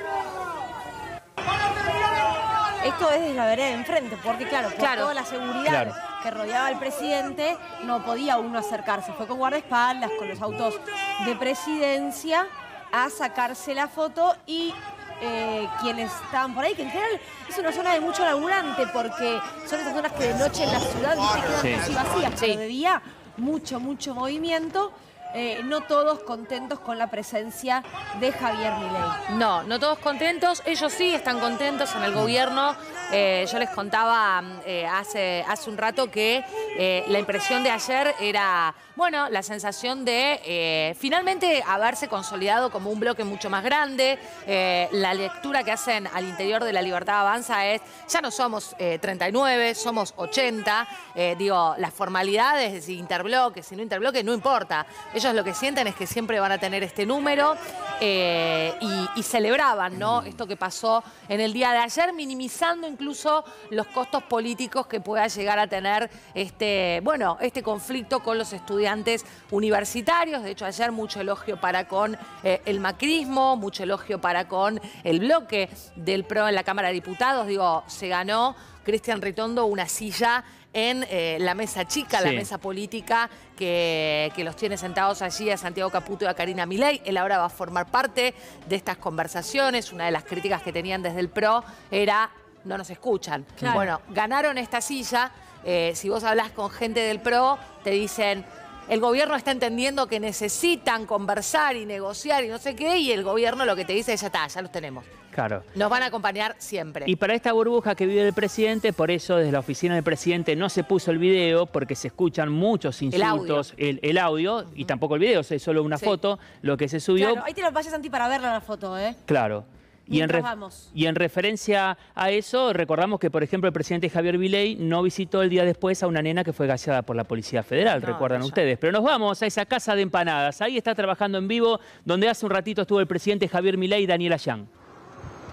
Esto es desde la vereda de enfrente, porque claro, por toda la seguridad que rodeaba al presidente, no podía uno acercarse. Fue con guardaespaldas, con los autos de presidencia, a sacarse la foto y eh, quienes estaban por ahí, que en general es una zona de mucho laburante, porque son esas zonas que de noche en la ciudad quedan casi vacías, pero de día mucho, mucho movimiento. Eh, no todos contentos con la presencia de Javier Milei. No, no todos contentos. Ellos sí están contentos en el gobierno. Eh, yo les contaba eh, hace, hace un rato que la impresión de ayer era, bueno, la sensación de finalmente haberse consolidado como un bloque mucho más grande. la lectura que hacen al interior de la Libertad Avanza es, ya no somos 39, somos 80. digo, las formalidades, si interbloque, si no interbloque, no importa ellos lo que sienten es que siempre van a tener este número eh, y, celebraban ¿no? esto que pasó en el día de ayer, minimizando incluso los costos políticos que pueda llegar a tener este, bueno, este conflicto con los estudiantes universitarios. De hecho, ayer mucho elogio para con eh, el macrismo, mucho elogio para con el bloque del PRO en la Cámara de Diputados. Digo, se ganó Cristian Ritondo una silla en eh, la mesa chica, la mesa política que, los tiene sentados allí a Santiago Caputo y a Karina Milei. Él ahora va a formar parte de estas conversaciones. Una de las críticas que tenían desde el PRO era no nos escuchan. Bueno, ganaron esta silla. Eh, si vos hablas con gente del PRO, te dicen, el gobierno está entendiendo que necesitan conversar y negociar y no sé qué, y el gobierno lo que te dice es ya está, ya los tenemos. Claro. Nos van a acompañar siempre. Y para esta burbuja que vive el presidente, por eso desde la oficina del presidente no se puso el video, porque se escuchan muchos insultos, el audio, y tampoco el video, es solo una foto, lo que se subió. Claro, ahí te lo pasas, Santi, para verla la foto, ¿eh? Claro. Y en, y en, referencia a eso, recordamos que, por ejemplo, el presidente Javier Viley no visitó el día después a una nena que fue gaseada por la Policía Federal, recuerdan ustedes. Pero nos vamos a esa casa de empanadas. Ahí está trabajando en vivo, donde hace un ratito estuvo el presidente Javier Milei y Daniela Yang.